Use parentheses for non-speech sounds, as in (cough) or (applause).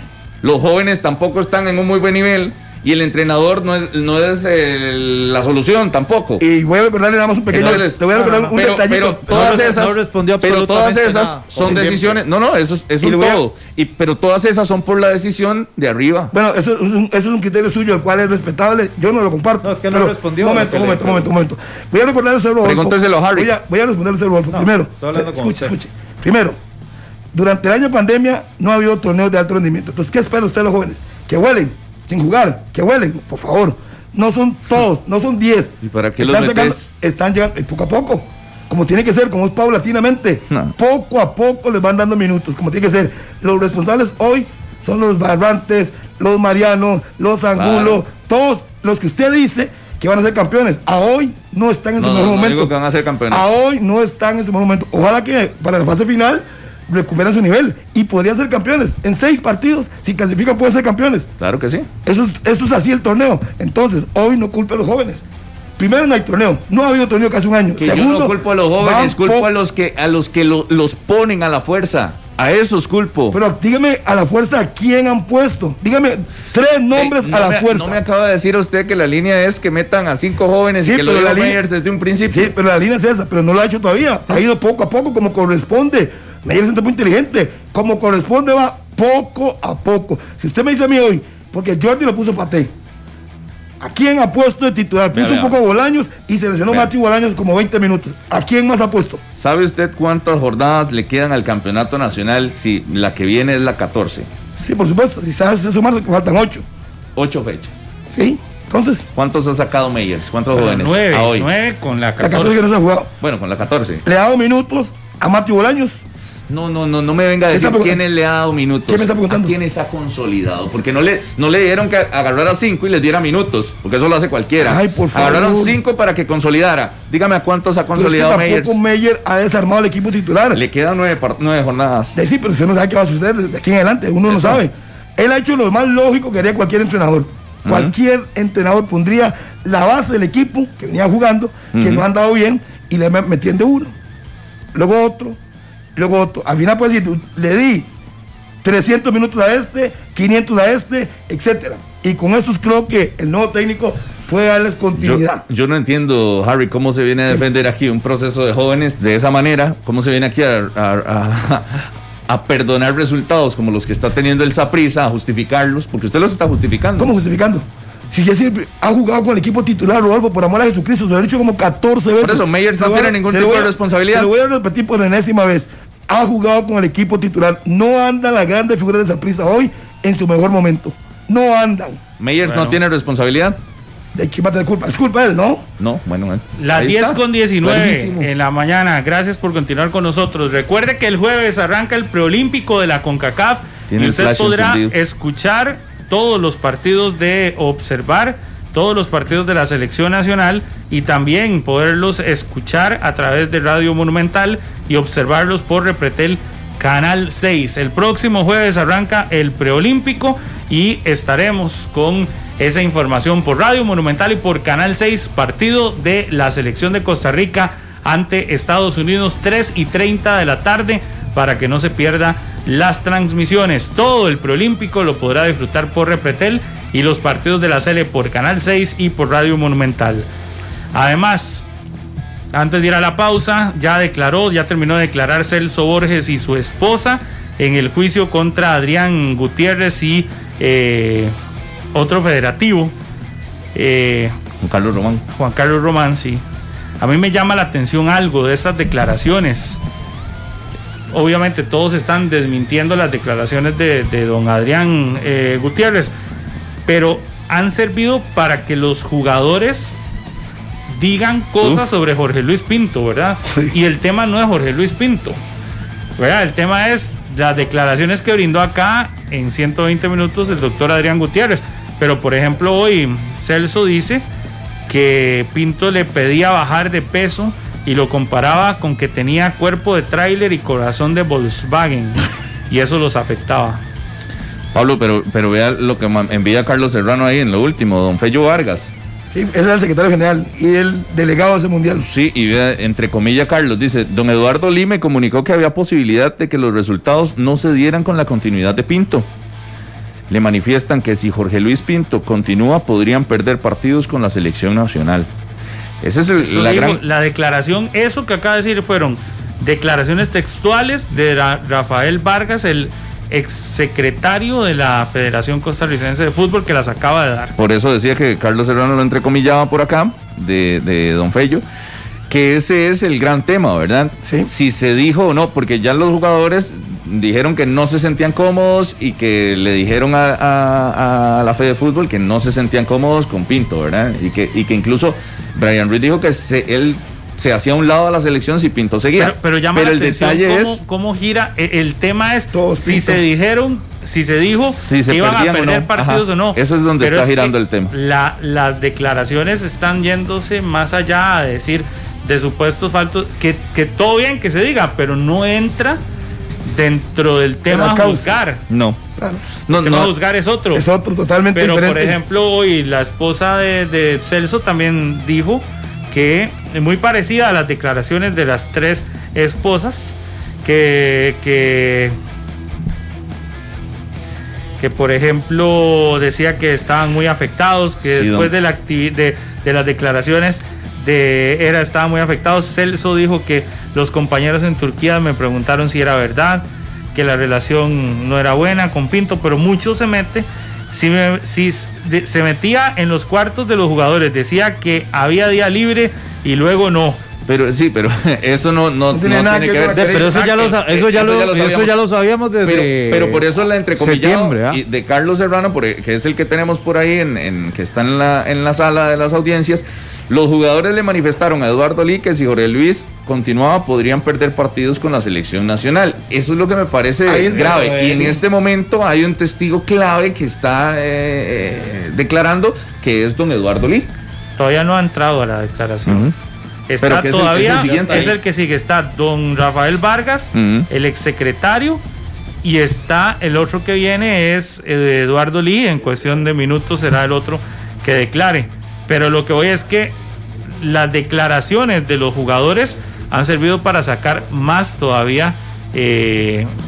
Los jóvenes tampoco están en un muy buen nivel y el entrenador no es, no es la solución tampoco. Y voy a recordarle nada más un pequeño. te voy a recordar un pero, Pero todas esas, pero todas esas son decisiones. No, no, eso, es un todo. Y, pero todas esas son por la decisión de arriba. Bueno, eso es un, eso es un criterio suyo, el cual es respetable. Yo no lo comparto. No, es que no respondió. Momento, momento, momento, momento. Voy a recordarle a Rodolfo. Pregúnteselo a Harry. Voy a, voy a responderle a Rodolfo. Primero, escuche, escuche. Primero, durante el año de pandemia no ha habido torneos de alto rendimiento. Entonces, ¿qué esperan ustedes los jóvenes? Que huelen sin jugar, que huelen, por favor. No son todos, no son 10. ¿Y para qué están, los están llegando poco a poco, como tiene que ser, como es paulatinamente. Poco a poco les van dando minutos, como tiene que ser. Los responsables hoy son los Barrantes, los Mariano, los Angulo, todos los que usted dice que van a ser campeones. A hoy no están en su mejor momento. van a ser campeones. A hoy no están en su mejor momento. Ojalá que para la fase final recuperan su nivel y podrían ser campeones. En seis partidos, si clasifican, pueden ser campeones. Claro que sí. Eso es, eso es así el torneo. Entonces, hoy no culpe a los jóvenes. Primero no hay torneo, no ha habido torneo casi un año. Segundo, no culpo a los jóvenes, culpo a los que a los que los ponen a la fuerza. A esos culpo. Pero dígame a la fuerza a quién han puesto. Dígame tres nombres a la fuerza. No me acaba de decir usted que la línea es que metan a cinco jóvenes y que lo la línea, desde un principio. Sí, pero la línea es esa, pero no lo ha hecho todavía. Ha ido poco a poco como corresponde me es muy inteligente. Como corresponde, va poco a poco. Si usted me dice a mí hoy, porque Jordi lo puso paté. ¿A quién ha puesto de titular? Puso un poco Bolaños y seleccionó a Mati Bolaños como 20 minutos. ¿A quién más ha puesto? ¿Sabe usted cuántas jornadas le quedan al campeonato nacional si la que viene es la 14? Sí, por supuesto. Si se hace sumar, faltan 8. 8 fechas. Sí. Entonces. ¿Cuántos ha sacado Meyers? ¿Cuántos jóvenes? 9. A hoy? 9 con la 14. La 14 que no se ha jugado. Bueno, con la 14. Le ha dado minutos a Mati Bolaños no, no, no, no me venga a decir quiénes le ha dado minutos. ¿Quién me está preguntando? ¿A quiénes ha consolidado? Porque no le, no le dieron que agarrara cinco y les diera minutos, porque eso lo hace cualquiera. Ay, por favor. Agarraron cinco para que consolidara. Dígame a cuántos ha consolidado pero es Meyer ha desarmado el equipo titular. Le quedan nueve, nueve jornadas. sí, pero usted no sabe qué va a suceder de aquí en adelante. Uno no sabe. Él ha hecho lo más lógico que haría cualquier entrenador. Cualquier entrenador pondría la base del equipo que venía jugando, que no han dado bien, y le metían de uno. Luego otro, Luego, al final puede decir, le di 300 minutos a este, 500 a este, etcétera. Y con eso creo que el nuevo técnico puede darles continuidad. Yo, no entiendo, Harry, cómo se viene a defender aquí un proceso de jóvenes de esa manera, cómo se viene aquí a, a, perdonar resultados como los que está teniendo el Saprisa, a justificarlos, porque usted los está justificando. ¿Cómo justificando? Si ya siempre ha jugado con el equipo titular, Rodolfo, por amor a Jesucristo, se lo ha dicho como 14 veces. Por eso, Meyer no tiene ningún tipo de responsabilidad. Se lo voy a repetir por enésima vez ha jugado con el equipo titular. No andan las grandes figuras de prisa hoy en su mejor momento. No andan. Meyers no tiene responsabilidad. ¿De quién va a tener culpa? Es culpa de él, ¿no? No, bueno, La 10 con 19 en la mañana. Gracias por continuar con nosotros. Recuerde que el jueves arranca el preolímpico de la CONCACAF y usted podrá escuchar todos los partidos de observar todos los partidos de la selección nacional y también poderlos escuchar a través de Radio Monumental y observarlos por Repretel Canal 6. El próximo jueves arranca el preolímpico y estaremos con esa información por Radio Monumental y por Canal 6, partido de la selección de Costa Rica ante Estados Unidos 3 y 30 de la tarde para que no se pierda las transmisiones. Todo el preolímpico lo podrá disfrutar por Repretel y los partidos de la serie por Canal 6 y por Radio Monumental. Además, antes de ir a la pausa, ya declaró, ya terminó de declarar Celso Borges y su esposa en el juicio contra Adrián Gutiérrez y eh, otro federativo. Eh, Juan Carlos Román. Juan Carlos Román, sí. A mí me llama la atención algo de esas declaraciones. Obviamente todos están desmintiendo las declaraciones de, don Adrián eh, Gutiérrez, pero han servido para que los jugadores digan cosas sobre Jorge Luis Pinto, ¿verdad? Y el tema no es Jorge Luis Pinto. el tema es las declaraciones que brindó acá en 120 minutos el doctor Adrián Gutiérrez. Pero por ejemplo hoy Celso dice que Pinto le pedía bajar de peso y lo comparaba con que tenía cuerpo de tráiler y corazón de Volkswagen y eso los afectaba. Pablo, pero, pero vea lo que envía Carlos Serrano ahí en lo último, don Fello Vargas. Sí, ese es el secretario general y el delegado de ese mundial. Sí, y vea, entre comillas, Carlos dice, don Eduardo Lime comunicó que había posibilidad de que los resultados no se dieran con la continuidad de Pinto. Le manifiestan que si Jorge Luis Pinto continúa, podrían perder partidos con la selección nacional. Esa es la, gran... la declaración, eso que acaba de decir fueron declaraciones textuales de Rafael Vargas, el exsecretario de la Federación Costarricense de Fútbol, que las acaba de dar. Por eso decía que Carlos Serrano lo entrecomillaba por acá, de, de Don Fello, que ese es el gran tema, ¿verdad? Sí. Si se dijo o no, porque ya los jugadores dijeron que no se sentían cómodos y que le dijeron a, la Fede de Fútbol que no se sentían cómodos con Pinto, ¿verdad? Y que, y que incluso Brian Ruiz dijo que se, él se hacía a un lado a la selección si Pinto seguía. Pero, pero llama la el detalle cómo, es cómo gira. E, el tema es si se dijeron, si se dijo si se iban a perder partidos o no. Eso es donde está girando el tema. La, las declaraciones están yéndose más allá a decir de supuestos faltos, que, que todo bien que se diga, pero no entra dentro del tema juzgar. No. No, el tema juzgar es otro. Es otro totalmente Pero por ejemplo, hoy la esposa de, de Celso también dijo que es muy parecida a las declaraciones de las tres esposas, que, que, que por ejemplo decía que estaban muy afectados, que después de, la de, de las declaraciones de Era estaban muy afectados. Celso dijo que los compañeros en Turquía me preguntaron si era verdad, que la relación no era buena con Pinto, pero mucho se mete si, se metía en los cuartos de los jugadores, decía que había día libre y luego no. Pero sí, pero (laughs) eso no, no, tiene, nada que, ver. Pero eso ya lo, eso ya lo, eso ya lo sabíamos desde. Pero, por eso la entrecomillado ¿ah? de Carlos Serrano, que es el que tenemos por ahí, en, que está en la, en la sala de las audiencias, los jugadores le manifestaron a Eduardo Lee que si Jorge Luis continuaba podrían perder partidos con la selección nacional. Eso es lo que me parece grave. Y en este momento hay un testigo clave que está eh, eh, declarando que es don Eduardo Lee. Todavía no ha entrado a la declaración. Está todavía, es el, que sigue. Está don Rafael Vargas, el exsecretario, y está el otro que viene es eh, Eduardo Lee. En cuestión de minutos será el otro que declare. Pero lo que voy es que las declaraciones de los jugadores han servido para sacar más todavía eh,